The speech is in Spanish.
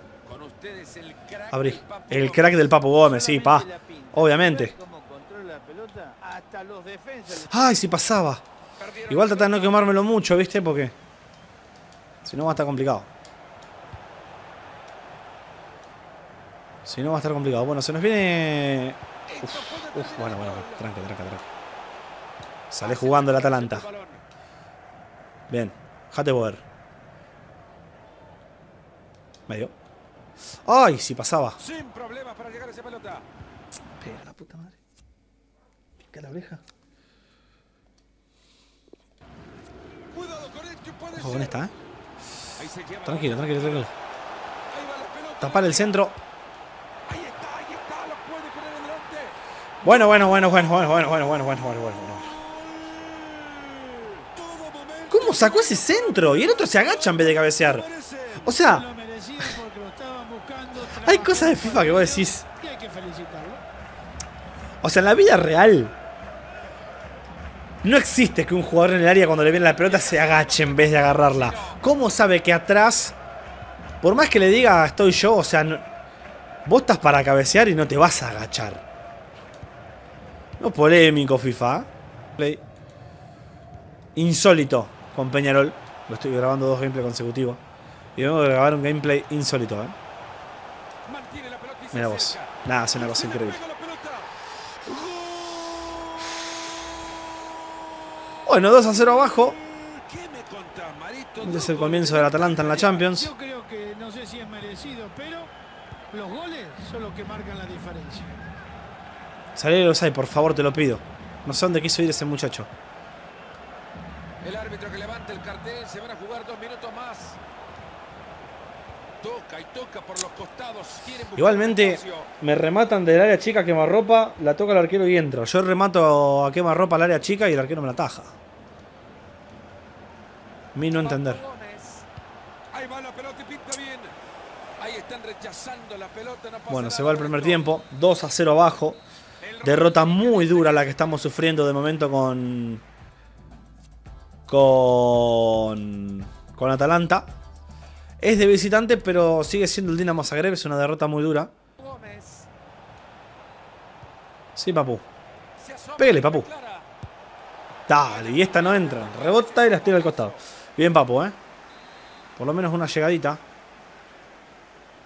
Abrí. El crack del Papo Gómez, sí, pa. Obviamente. Ay, si pasaba. Igual trata de no quemármelo mucho, ¿viste? Porque si no va a estar complicado. Si no va a estar complicado. Bueno, se nos viene... Uf, bueno, bueno, tranca, tranca, tranca. Sale jugando el Atalanta. Bien. Hateboer. Medio. ¡Ay! Si pasaba. Sin problemas para llegar a esa pelota. Pega la puta madre. Pica la oreja. Ojo con esta, ¿eh? Tranquilo, tranquilo, tranquilo. Tapar el centro. Bueno, bueno, bueno, bueno, bueno, bueno, bueno, bueno, bueno, bueno. ¿Cómo sacó ese centro? Y el otro se agacha en vez de cabecear. O sea, hay cosas de FIFA que vos decís. O sea, en la vida real no existe que un jugador en el área cuando le viene la pelota se agache en vez de agarrarla. ¿Cómo sabe que atrás, por más que le diga estoy yo, o sea, vos estás para cabecear y no te vas a agachar? No polémico FIFA. ¿eh? Insólito con Peñarol. Lo estoy grabando dos gameplays consecutivos. Y vengo a grabar un gameplay insólito, ¿eh? Mira vos. Nada, es una cosa increíble. Bueno, 2 a 0 abajo. Este es el comienzo del Atalanta en la Champions. Yo creo que no sé si es merecido, pero los goles son los que marcan la diferencia. Salí de los hay, por favor, te lo pido. No sé dónde quiso ir ese muchacho. El árbitro que levanta el cartel, se van a jugar dos minutos más. Toca y toca por los costados. Igualmente, me rematan del área chica a quemarropa, la toca el arquero y entra. Yo remato a quemarropa al área chica y el arquero me la taja. Mi no entender. Ahí va la pelota y pinta bien. Ahí están rechazando la pelota. no pasa Bueno, se va el primer tiempo. 2 a 0 abajo. Derrota muy dura la que estamos sufriendo de momento con. Con. Con Atalanta. Es de visitante, pero sigue siendo el Dinamo Zagreb. Es una derrota muy dura. Sí, papu. Pégale, papu. Dale, y esta no entra. Rebota y la tira al costado. Bien, papu, ¿eh? Por lo menos una llegadita.